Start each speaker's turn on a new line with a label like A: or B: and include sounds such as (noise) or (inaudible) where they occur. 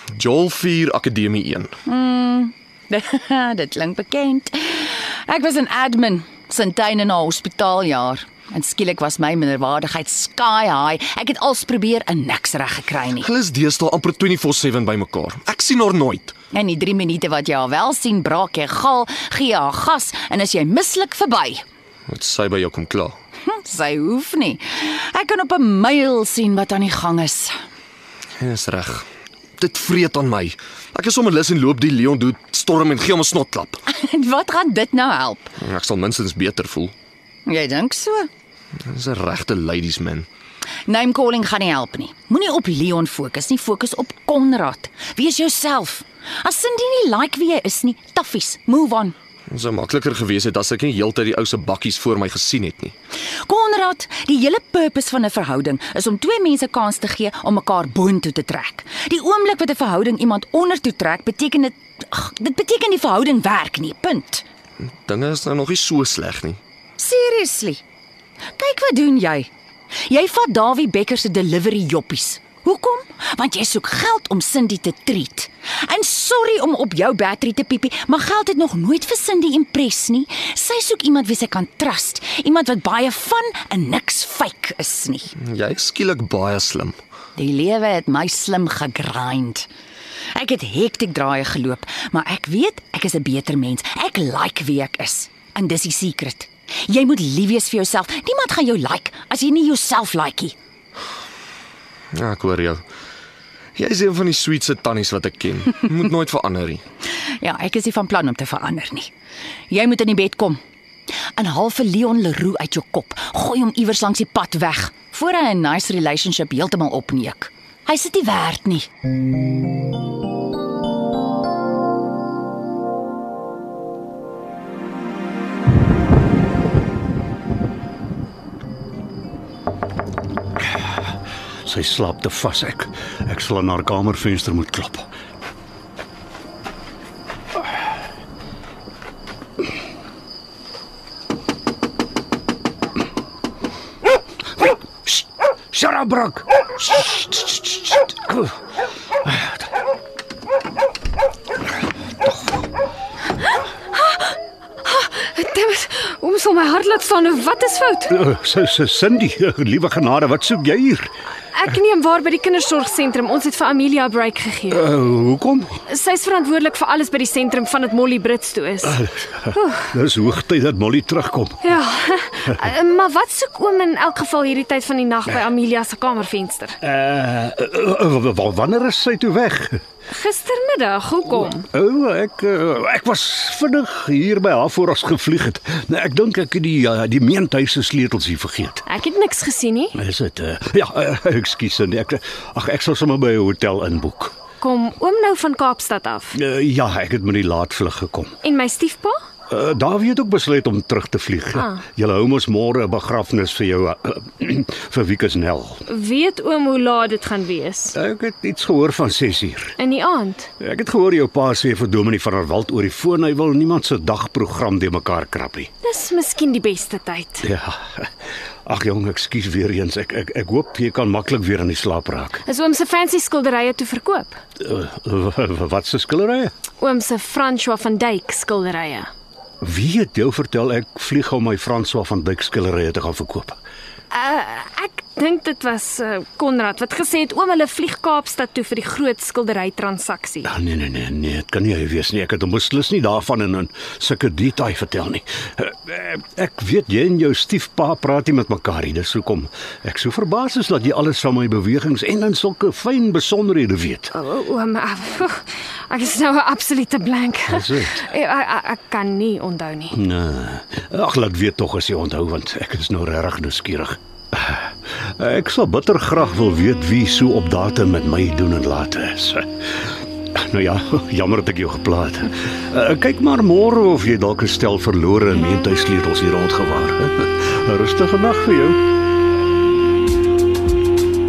A: Joel 4 Akademie 1.
B: Dit klink bekend. Ek was in admin Sintyn in haar hospitaaljaar. En skielik was my minderwaardigheid sky high. Ek het als probeer en niks reg gekry nie.
A: Hulle is deesdae amper 24/7 bymekaar. Ek sien haar nooit.
B: In die 3 minute wat jy haar wel sien, braak jy gal, gee haar gas en as jy mislik verby.
A: Moet sy by jou kom kla.
B: Hm, Sy hoef nie. Ek kan op 'n myl sien wat aan die gang is. (laughs)
A: Jy is reg. Dit vreet aan my. Ek is sommer lus en loop die Leon doet storm en gee hom 'n snotklap.
B: En wat gaan dit nou help?
A: En Ek sal minstens beter voel.
B: Jy dink so?
A: Dis 'n regte ladies man.
B: Name calling gaan nie help nie. Moenie op Leon fokus nie, fokus op Konrad. Wees jouself. As Cindy nie like wie jy is nie, taffies, move on.
A: Dit sou makliker gewees het as ek nie heeltyd die ou se bakkies voor my gesien het nie.
B: Konrad, die hele purpose van 'n verhouding is om twee mense kans te gee om mekaar boontoe te trek. Die oomblik wat 'n verhouding iemand ondertoe trek, beteken dit ag, dit beteken die verhouding werk nie. Punt.
A: Dinge is nou nog nie so sleg nie.
B: Seriously. Kyk wat doen jy? Jy vat Dawie Becker se delivery joppies. Hoekom? Want jy soek geld om Cindy te treat. En sorry om op jou battery te piepie, maar geld het nog nooit vir Cindy impress nie. Sy soek iemand wie sy kan trust, iemand wat baie van en niks fake is nie.
A: Jy is skielik baie slim.
B: Die lewe het my slim gegrind. Ek het hektiek draaie geloop, maar ek weet ek is 'n beter mens. Ek like wie ek is. En dis die secret. Jy moet lief wees vir jouself. Niemand gaan jou like as jy nie jouself like nie.
A: Ja, ek hoor jou. Jy is een van die sweetste tannies wat ek ken. Moet nooit verander nie.
B: Ja, ek is nie van plan om te verander nie. Jy moet in die bed kom. En haal vir Leon Leroux uit jou kop. Gooi hom iewers langs die pad weg voor hy 'n nice relationship heeltemal opneek. Hy sit nie werd nie.
C: Sy slaap te vas ek. Ek sal aan haar kamervenster moet klop. Sst, Sarah Brock. Sst, sst, sst, sst. Kom.
D: Dit om sal my hart laat staan. Wat is fout?
C: Eh, Sy sy Cindy, eh, liewe genade, wat soek jy hier?
D: Ek neem waar by die kindersorgsentrum. Ons het vir Amelia 'n break gegee.
C: Uh, hoekom?
D: Sy's verantwoordelik vir alles by die sentrum van dit Molly Brits toe is.
C: (laughs) Dis hoogtyd dat Molly terugkom.
D: Ja. (laughs) Eh, maar wat soek oom in elk geval hierdie tyd van die nag by Amelia se kamervenster?
C: Uh, uh, uh, wanneer is sy toe weg?
D: Gistermiddag, hoekom?
C: O, oh, ek uh, ek was vinnig hier by haar voor ons gevlieg het. Nou ek dink ek het die uh, die meentuis se sleutels hier vergeet.
D: Ek het niks gesien nie.
C: Is dit uh, ja, uh, (laughs) ekskuus nee, ek ag ek sal sommer by 'n hotel inboek.
D: Kom oom nou van Kaapstad af.
C: Uh, ja, ek het met die laat vlug gekom.
D: En my stiefpa?
C: Uh, Dawie het ook besluit om terug te vlieg. Ah. Julle hou mos môre 'n begrafnis vir jou uh, (clears throat) vir Wikus Nel.
D: Weet oom hoe laat dit gaan wees?
C: Ek het iets gehoor van 6 uur.
D: In die aand.
C: Ek het gehoor jou pa sê vir Dominie van der Walt oor die foon hy wil niemand se dagprogram de mekaar krap nie.
D: Dis miskien die beste tyd.
C: Ja. Ag jong, ekskuus weer eens. Ek ek ek hoop jy kan maklik weer in die slaap raak.
D: Is oom se fancy skilderye toe verkoop?
C: Uh, w- wat se skilderye?
D: Oom se François van Dyk skilderye.
C: Wie het jou vertel ek vlieg om my François van Dyk skilderye te gaan verkoop?
D: Uh, ek dink dit was uh, Konrad wat gesê het oom hulle vlieg Kaapstad toe vir die groot skildery transaksie.
C: Ah, nee nee nee nee, dit kan nie hy wees nie. Ek het hom beslis nie daarvan in in sulke detail vertel nie. Uh, uh, ek weet jy en jou stiefpa praat nie met mekaar nie. Dis hoekom ek so verbaas is dat jy alles van my bewegings en in sulke fyn besonderhede weet.
D: O, o, (laughs) Oom, uh, ek is nou 'n absolute blank. Eh,
C: Dis dit.
D: Ek, ek, ek kan nie onthou nie.
C: Nee. Ag laat weet tog as jy onthou want ek is nou regtig nuuskierig. Ek sal bitter graag wil weet wie so op datum met my doen en laat is. Nou ja, jammer dat ek jou geplaat. Uh, kyk maar môre of jy dalk 'n stel verlore meentuisleutels hier rondgewaar. 'n Rustige nag vir jou.